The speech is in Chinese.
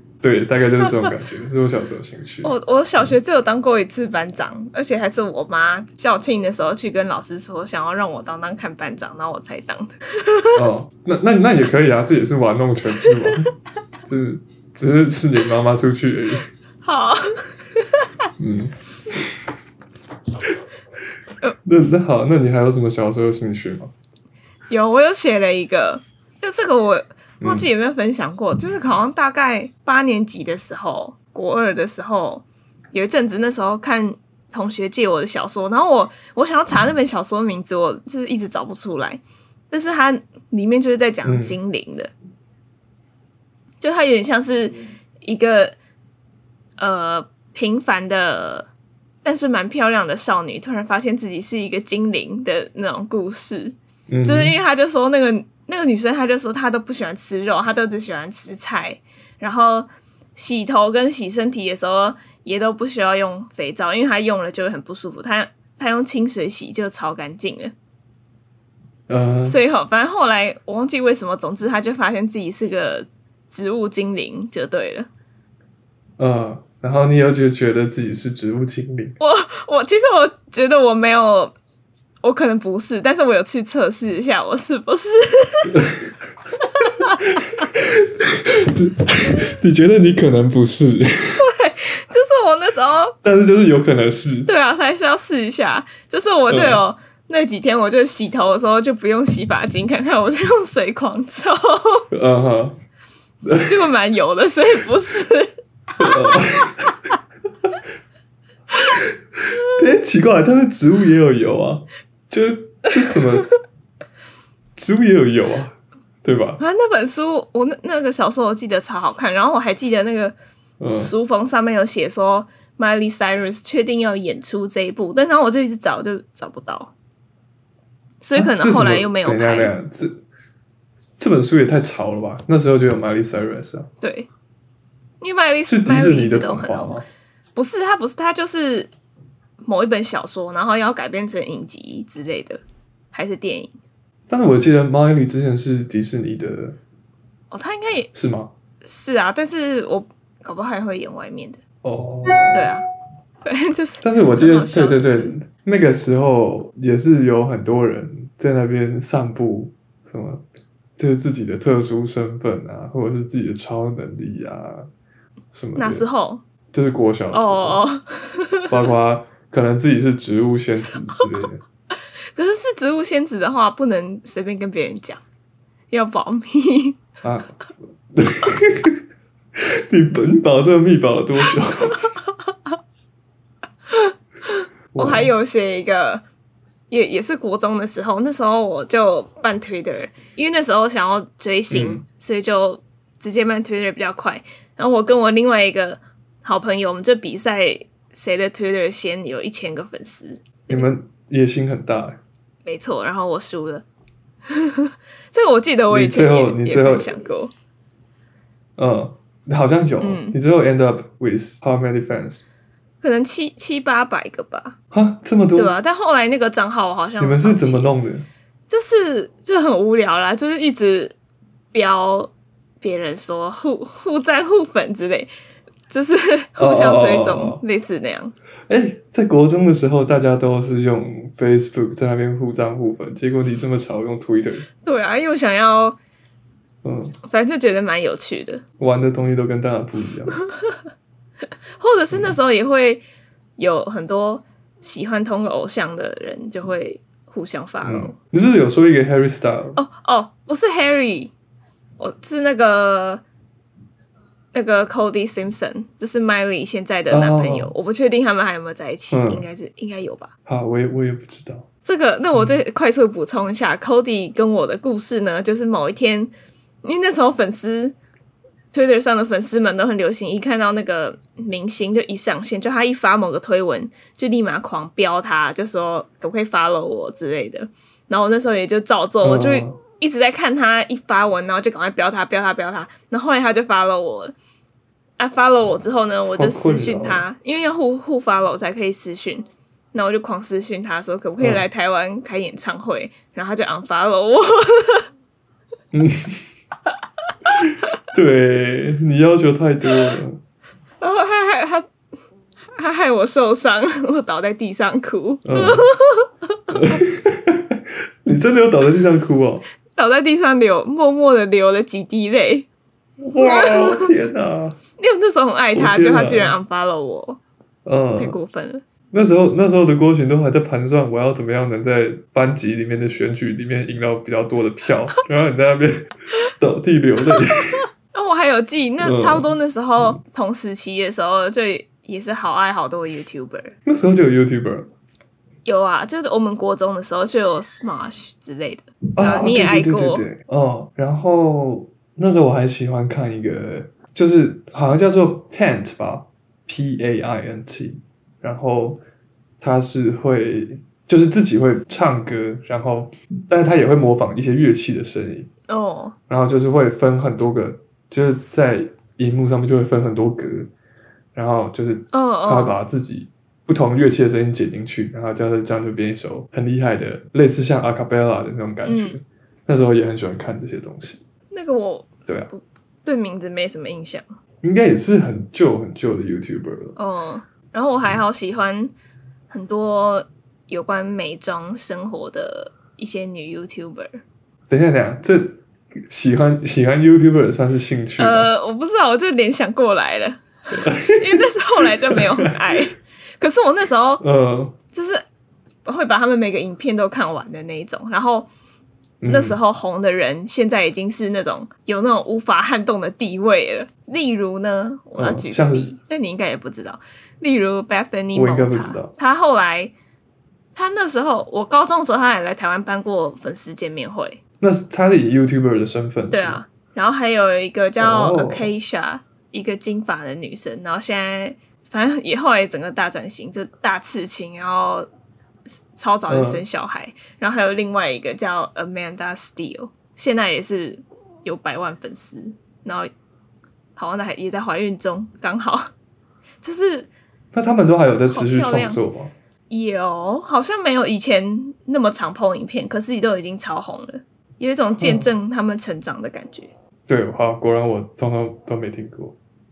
对，大概就是这种感觉，这是我小时候的兴趣。我我小学只有当过一次班长，而且还是我妈校庆的时候去跟老师说想要让我当当看班长，然后我才当的。哦，那那那也可以啊，这也是玩弄权术啊，这只是是你妈妈出去而已。好，嗯，那那好，那你还有什么小时候兴趣吗？有我有写了一个，就这个我忘记有没有分享过，就是好像大概八年级的时候，国二的时候，有一阵子那时候看同学借我的小说，然后我我想要查那本小说名字，我就是一直找不出来，但是它里面就是在讲嗯精灵的，就它有点像是一个呃平凡的。但是蛮漂亮的少女，突然发现自己是一个精灵的那种故事，嗯，就是因为他就说那个那个女生，她就说她都不喜欢吃肉，她都只喜欢吃菜，然后洗头跟洗身体的时候也都不需要用肥皂，因为她用了就会很不舒服。她她用清水洗就超干净了，呃，所以后反正后来我忘记为什么，总之她就发现自己是个植物精灵，就对了。呃，然后你有就觉得自己是植物精灵，我其实我觉得我没有，我可能不是，但是我有去测试一下我是不是。 你觉得你可能不是，就是我那时候但是就是有可能 是。对啊，还是要试一下。就是我啊就有、那几天，我就洗头的时候就不用洗发精，看看我就用水狂抽， 嗯哼，结果蛮油的，所以不是。 啊别奇怪，但是植物也有油啊，就是这什么，植物也有油啊，对吧？啊，那本书我那那个小说我记得超好看，然后我还记得那个嗯，书封上面有写说 Miley Cyrus 确定要演出这一部，但然后我就一直找就找不到，所以啊可能后来又没有等一下，等拍。一下，这这本书也太潮了吧？那时候就有 Miley Cyrus 啊，对，因为 Miley 是迪士 Miley 尼一的直都童很话红。吗？不是，它不是，它就是某一本小说，然后要改编成影集之类的，还是电影？但是我记得 Miley 之前是迪士尼的，哦，它应该也是吗？是啊，但是我搞不好还会演外面的。哦，对啊， 反正就是但是我记得，很好笑对对对是，那个时候也是有很多人在那边散步，什么就是自己的特殊身份啊，或者是自己的超能力啊，什么的那时候就是国小的哦时候，哦，哦包括可能自己是植物仙子之类的。可是是植物仙子的话，不能随便跟别人讲，要保密。啊， 你本保这个密保了多久？ 嗯我还有写一个，也也是国中的时候，那时候我就办 Twitter，因为那时候想要追星，嗯所以就直接办 Twitter 比较快。然后我跟我另外一个好朋友，我们就比赛谁的 Twitter 先有一千个粉丝，你们野心很大欸，没错。然后我输了， 这个我记得我以前你最后也你最后也分享过，嗯，好像有。嗯你最后 end up with how many fans？可能七七八百个吧，哈，这么多对，吧、但后来那个账号我好像你们是怎么放弃？弄的？就是就很无聊啦，就是一直标别人说互互赞互粉之类，就是互相追哦哦哦哦踪，类似那样。哎、在国中的时候，大家都是用 Facebook 在那边互赞互粉，结果你这么潮用 Twitter，对啊，因为我想要，嗯，反正就觉得蛮有趣的，玩的东西都跟大家不一样。或者是那时候也会有很多喜欢同个偶像的人就会互相发喽、嗯，你是不是有说一个 Harry Style？哦哦，不是 Harry，我是那个那个 Cody Simpson，就是 Miley 现在的男朋友。哦我不确定他们还有没有在一起，嗯应该是应该有吧。好，我也我也不知道。这个，那我嗯再快速补充一下、c o d y 跟我的故事呢，就是某一天，因为那时候粉丝 Twitter 上的粉丝们都很流行，一看到那个明星就一上线，就他一发某个推文，就立马狂飙他，就说可不可以 follow 我之类的。然后我那时候也就照做，我就嗯一直在看他一发文，然后就赶快标他标他标他。然后后来他就 follow 我了，啊 follow 我之后呢，我就私讯嗯好啊他，因为要互互 follow 才可以私讯。那我就狂私讯他说可不可以嗯来台湾开演唱会，然后他就 unfollow 我。 嗯 对你要求太多了。然后他还他他害我受伤，我倒在地上哭，嗯， 你真的有倒在地上哭哦？倒在地上流，默默的流了几滴泪。哇，天哪、因为我那时候很爱他，我天就啊他居然 unfollow 我，太嗯，过分了。那时候那时候的郭群都还在盘算我要怎么样能在班级里面的选举里面赢到比较多的票，然后你在那边倒地流泪。 那我还有记，那嗯差不多那时候、同时期的时候，就也是好爱好多 YouTuber。那时候就有 YouTuber 有啊，就是我们国中的时候就有 Smash 之类的，啊，呃你也对爱对过对对对，哦，然后那时候我还喜欢看一个，就是好像叫做 Paint 吧，P A I N T，然后他是会就是自己会唱歌，然后但是他也会模仿一些乐器的声音，哦，然后就是会分很多个，就是在荧幕上面就会分很多格，然后就是哦哦他会把自己不同乐器的声音剪进去，然后这样就这样就变一首很厉害的，类似像 a cappella 的那种感觉。嗯那时候也很喜欢看这些东西，那个我对啊，对名字没什么印象。应该也是很旧很旧的 YouTuber 了。嗯，然后我还好喜欢很多有关美妆生活的一些女 YouTuber。等一下，等一下，这喜欢喜欢 YouTuber 算是兴趣吗？呃，我不知道，我就联想过来了，因为那是后来就没有很爱。可是我那时候呃，就是会把他们每个影片都看完的那一种，然后嗯那时候红的人，现在已经是那种有那种无法撼动的地位了。例如呢，我要嗯举个像例，是但你应该也不知道。例如 Bethany 我应该蒙不查知道，她后来，她那时候我高中的时候，她也来台湾办过粉丝见面会，那是他是以 YouTuber 的身份，对啊。然后还有一个叫哦 Acacia，、一个金发的女生，然后现在反正也后来整个大转型，就大刺青，然后超早就生小孩。然后还有另外一个叫 Amanda Steele，现在也是有百万粉丝，然后好像还也在怀孕中，刚好就是是吗。那他们都还有在持续好漂创亮作吗？有好像没有以前那么长碰影片，可是都已经超红了，有一种见证他们成长的感觉。对，好，果然我通通都没听过。